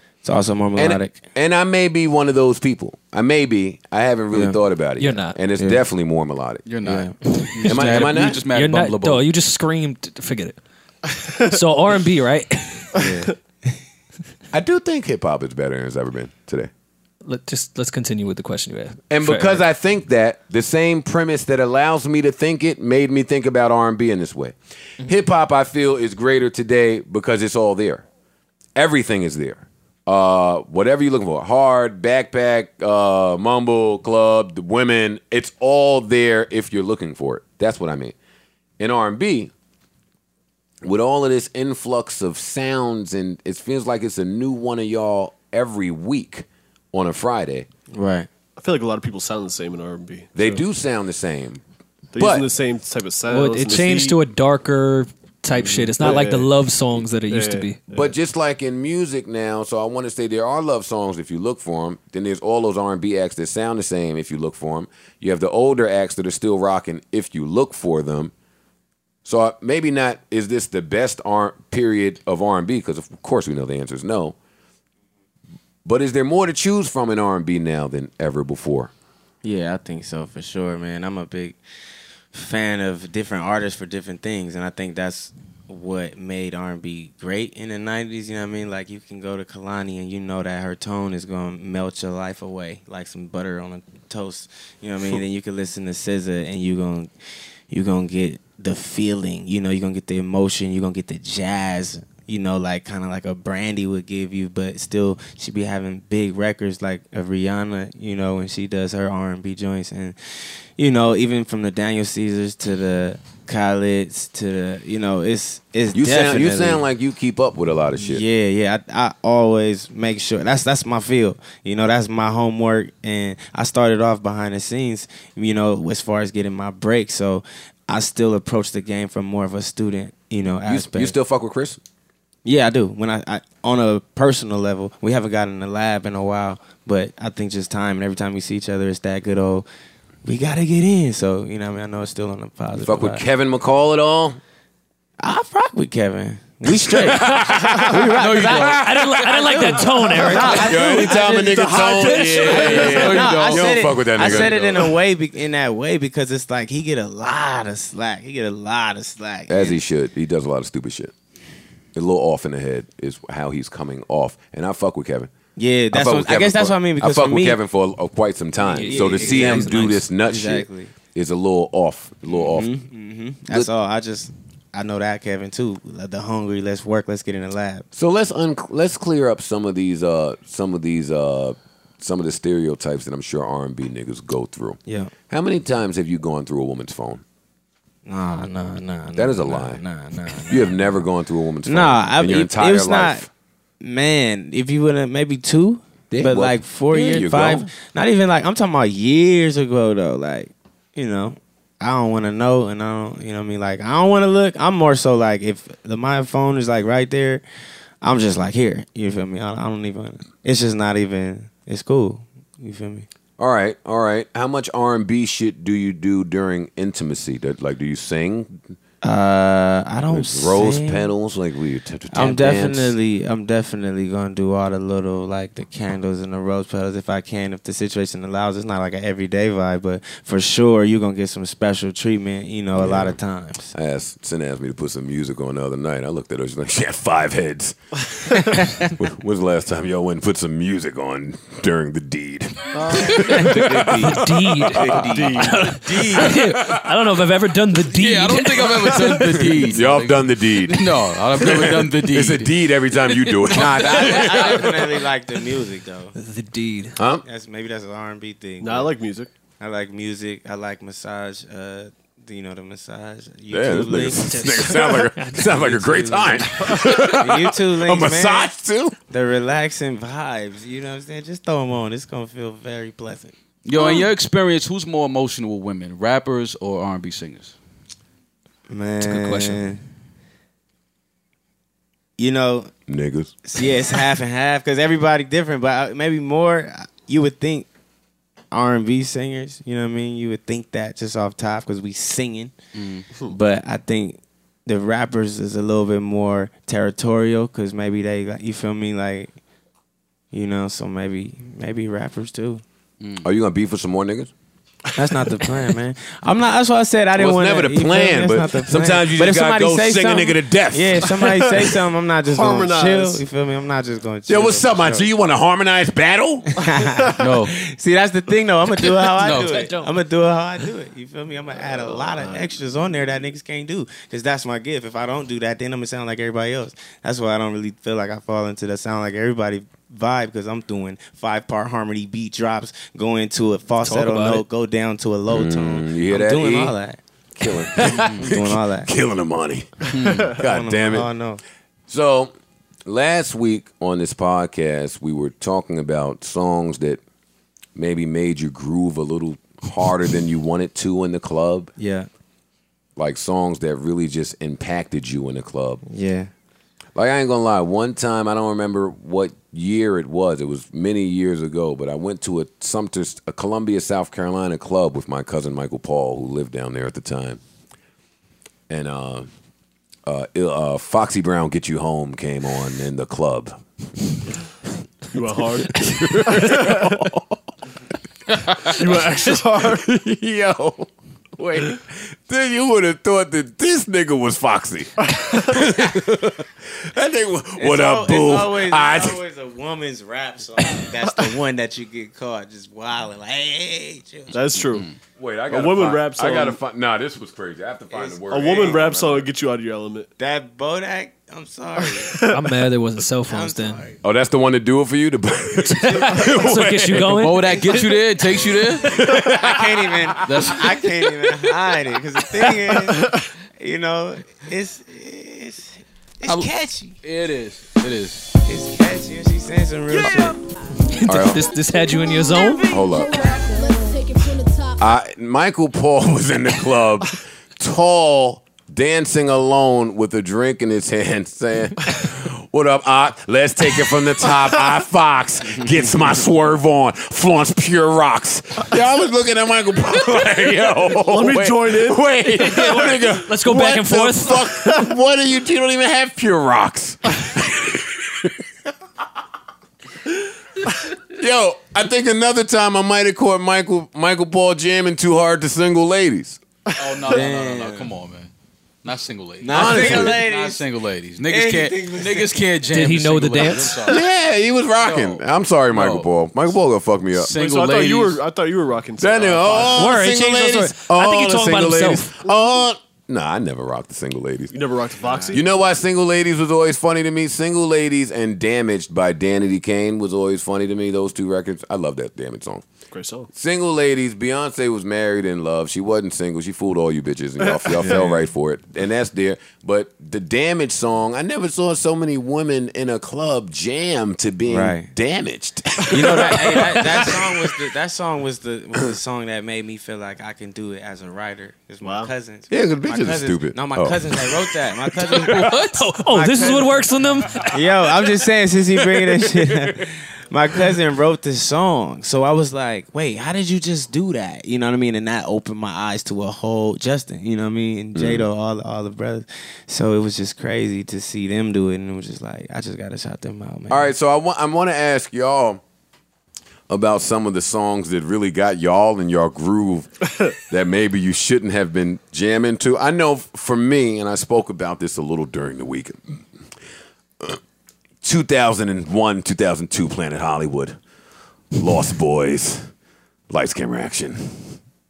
it's also more And, melodic. and I may be one of those people. I may be. I haven't really Yeah. thought about it. You're yet. not. And it's definitely more melodic. You're not. Am I, am I You're not? just mad You're at not. Bumble No, Boy. you just screamed. Forget it. So R and B, right? I do think hip hop is better than it's ever been today. Let just let's continue with the question you asked. And because I think that, the same premise that allows me to think it made me think about R&B in this way. Hip hop I feel is greater today because it's all there. Everything is there. Uh, whatever you're looking for, hard, backpack, uh, mumble, club, the women, it's all there if you're looking for it. That's what I mean. In R&B, with all of this influx of sounds and it feels like it's a new one of y'all every week on a Friday. Right. I feel like a lot of people sound the same in R and B. They do sound the same. They're but- using the same type of sounds. well, it, and the changed beat. to a darker type shit. It's not like the Yeah. love songs that it used to be. But just like in music now, so I want to say there are love songs if you look for them. Then there's all those R&B acts that sound the same if you look for them. You have the older acts that are still rocking if you look for them. So I- maybe not is this the best R- period of R&B because of course we know the answer is no. But is there more to choose from in R&B now than ever before? Yeah, I think so for sure, man. I'm a big fan of different artists for different things, and I think that's what made R&B great in the 90s, you know what I mean? Like you can go to Kalani and you know that her tone is going to melt your life away like some butter on a toast, you know what I mean? then you can listen to SZA and you going to you going to get the feeling, you know, you're going to get the emotion, you're going to get the jazz, you know, like kind of like a Brandy would give you, but still she be having big records like of Rihanna, you know, when she does her R&B joints and you know, even from the Daniel Caesars to the Khaled's to the, you know, it's it's You sound you definitely- sound like you keep up with a lot of shit. yeah, yeah. I, I always make sure that's that's my field. You know, that's my homework, and I started off behind the scenes. You know, as far as getting my break, so I still approach the game from more of a student. You know, You, aspect. you still fuck with Chris? Yeah, I do. When I, I on a personal level, we haven't gotten in the lab in a while, but I think just time and every time we see each other, it's that good old. We gotta get in, so you know. what I mean, I know it's still on the positive. Fuck with vibe. Kevin McCall at all? I rock with Kevin. We straight. No, you don't. I didn't, li- I didn't like that tone, Eric. Yo, anytime a nigga tone, yeah, yeah, yeah. No, you Nah, I don't. You said don't it- fuck with that I nigga. said it in a way, be, in that way, because it's like he get a lot of slack. He get a lot of slack. As he And should. He does a lot of stupid shit. A little off in the head is how he's coming off, and I fuck with Kevin. yeah, I that's fuck what, with I Kevin guess that's for- what I mean. I Because fuck for with me, Kevin for a, a- quite some time, Yeah, so to yeah, see him exactly. do this nut Exactly. Mm-hmm. shit is a little off, a little off. that's all. I just I know that Kevin too. Like the hungry, let's work, let's get in the lab. So let's un- let's clear up some of these uh some of these uh some of the stereotypes that I'm sure R and B niggas go through. Yeah. How many times have you gone through a woman's phone? Nah, nah, nah. nah That is a nah, lie. Nah, nah. nah. You have never gone through a woman's phone Nah, I, in your it, entire it was life. not. Man, if you wouldn't, maybe two, Yeah, but well, like four yeah, you're years, five. grown. Not even like I'm talking about years ago though. Like, you know, I don't want to know, and I don't, you know, what I mean, like I don't want to look. I'm more so like if the my phone is like right there, I'm just like here. You feel me? I, I don't even. It's just not even. It's cool. You feel me? all right, all right. How much R and B shit do you do during intimacy? That like, do you sing Uh, I Oh, don't. rose sing. petals? Like, we t- t- I'm tap dance? definitely, I'm definitely gonna do all the little like the candles and the rose petals if I can, if the situation allows. It's not like an everyday vibe, but for sure you're gonna get some special treatment. You know, a lot of times. I asked, Sin asked me to put some music on the other night. I looked at her. She's like, she had five heads. when, when's the last time y'all went and put some music on during the deed? The deed. I don't know if I've ever done the deed. Yeah, I don't think I've ever done the deed. y'all have done the deed. No, I've never done the deed. It's a deed every time you do it. I definitely like the music though. the deed. huh? That's maybe that's an R&B thing. Nah, I like music. I like music. I like massage. Uh, you know the massage. YouTube Yeah, this nigga, links. this nigga sound like a, sound like a great time. YouTube links. A man. massage too. The relaxing vibes. You know what I'm saying? Just throw them on. It's gonna feel very pleasant. Yo, in your experience, who's more emotional with women, rappers or R and B singers? Man, a good question. You know, Niggas. it's- yeah, it's half and half because everybody different, but uh, maybe more. uh, You would think R and B singers. You know what I mean? You would think that just off top because we singing, Mm. but I think the rappers is a little bit more territorial because maybe they, like, you feel me, like. You know, so maybe maybe rappers too. Are you gonna beef with some more niggas? That's not the plan, man. I'm not. That's why I said I didn't Well, want it's to. never the plan, but sometimes you but just if gotta somebody go say sing a something- nigga to death. Yeah, if somebody say something, I'm not just going to Harmonize. chill. You feel me? I'm not just going to Yo, chill. what's up, my G? You want to harmonize battle? No, See, that's the thing, though. I'm gonna do it how I No. do it. I'm gonna do it how I do it. You feel me? I'm gonna add a lot of extras on there that niggas can't do because that's my gift. If I don't do that, then I'm gonna sound like everybody else. That's why I don't really feel like I fall into the sound like everybody vibe because I'm doing five part harmony beat drops, going to a falsetto about note, it. go down to a low tone. Mm, you hear I'm that, doing E? all that. Killing, I'm doing all that. killing Amani. God damn it. Oh no. So last week on this podcast, we were talking about songs that maybe made you groove a little harder than you wanted to in the club, Yeah. like songs that really just impacted you in the club. Yeah. Like I ain't gonna lie, one time I don't remember what year it was. It was many years ago, but I went to a Sumter, a Columbia, South Carolina club with my cousin Michael Paul, who lived down there at the time. And uh, uh, il- uh, Foxy Brown, "Get You Home" came on in the club. You went hard. you went extra hard. Yo, Wait, then you would have thought that this nigga was Foxy. that nigga, what It's al- up, boo? It's always, I- it's always a woman's rap song. That's the one that you get caught just wilding like, hey, chill. That's true. wait, I A woman rap I song- gotta find. Nah, this was crazy. I have to find It's- the word. A woman rap song will get you out of your element. that Bodak. I'm sorry. I'm mad there wasn't cell I'm phones then. sorry. Oh, that's the one to do it for you. To So get you going. What would that get you there? It takes you there? I can't even. I can't even hide it because the thing is, you know, it's it's it's I- catchy. It is. It is. It's catchy, and she's saying some real shit. right. this this had you in your zone. hold up. Let's take it from the top. I, Michael Paul was in the club, tall, dancing alone with a drink in his hand, saying, What up, Ock? Let's take it from the top. I Fox gets my swerve on, flaunts pure rocks. Yeah, I was looking at Michael Paul like, yo. Let me wait, join in. Wait, nigga, Let's go what back and the forth. fuck? What are you? You don't even have pure rocks. Yo, I think another time I might have caught Michael Michael Paul jamming too hard to single ladies. Oh no, no, no, no, no. Come on, man. Not single ladies. Not Honestly. single Not ladies. single ladies. Niggas can't. Anything but Niggas can't jam. Did he to know the single ladies. dance? I'm sorry. Yeah, he was rocking. No. I'm sorry, Michael No. Paul. Michael Paul gonna fuck me up. Wait, Single so I thought ladies. you were. I thought you were rocking. uh, That nigga, oh, Word, he single changed the ladies. story. I think he oh, the talking about single ladies. himself. Oh, nah, I never rocked the single ladies. you never rocked Foxy. You know why single ladies was always funny to me? Single ladies and damaged by Danity Kane was always funny to me. Those two records, I love that damaged song. great song. Single ladies, Beyonce was married in love. She wasn't single. She fooled all you bitches, and y'all, y'all fell right for it. And that's there. But the damaged song, I never saw so many women in a club jam to being Right. damaged. You know that, hey, that that song was the that song was the was the song that made me feel like I can do it as a writer. It's my Wow. cousins. Yeah, 'cause My bitches are cousins- stupid. No, my Oh. cousins that wrote that. My cousins. What? Oh, oh, this is what works on them. Yo, I'm just saying, since he bringing that shit, up, my cousin wrote this song, so I was like, "Wait, how did you just do that?" You know what I mean? And that opened my eyes to a whole Justin, you know what I mean, and Jado, Mm. all all the brothers. So it was just crazy to see them do it, and it was just like, I just gotta shout them out, man. All right, so I want I want to ask y'all about some of the songs that really got y'all in y'all groove that maybe you shouldn't have been jamming to. I know f- for me, and I spoke about this a little during the week. 2001, 2002, Planet Hollywood, Lost Boys, Lights, Camera, Action.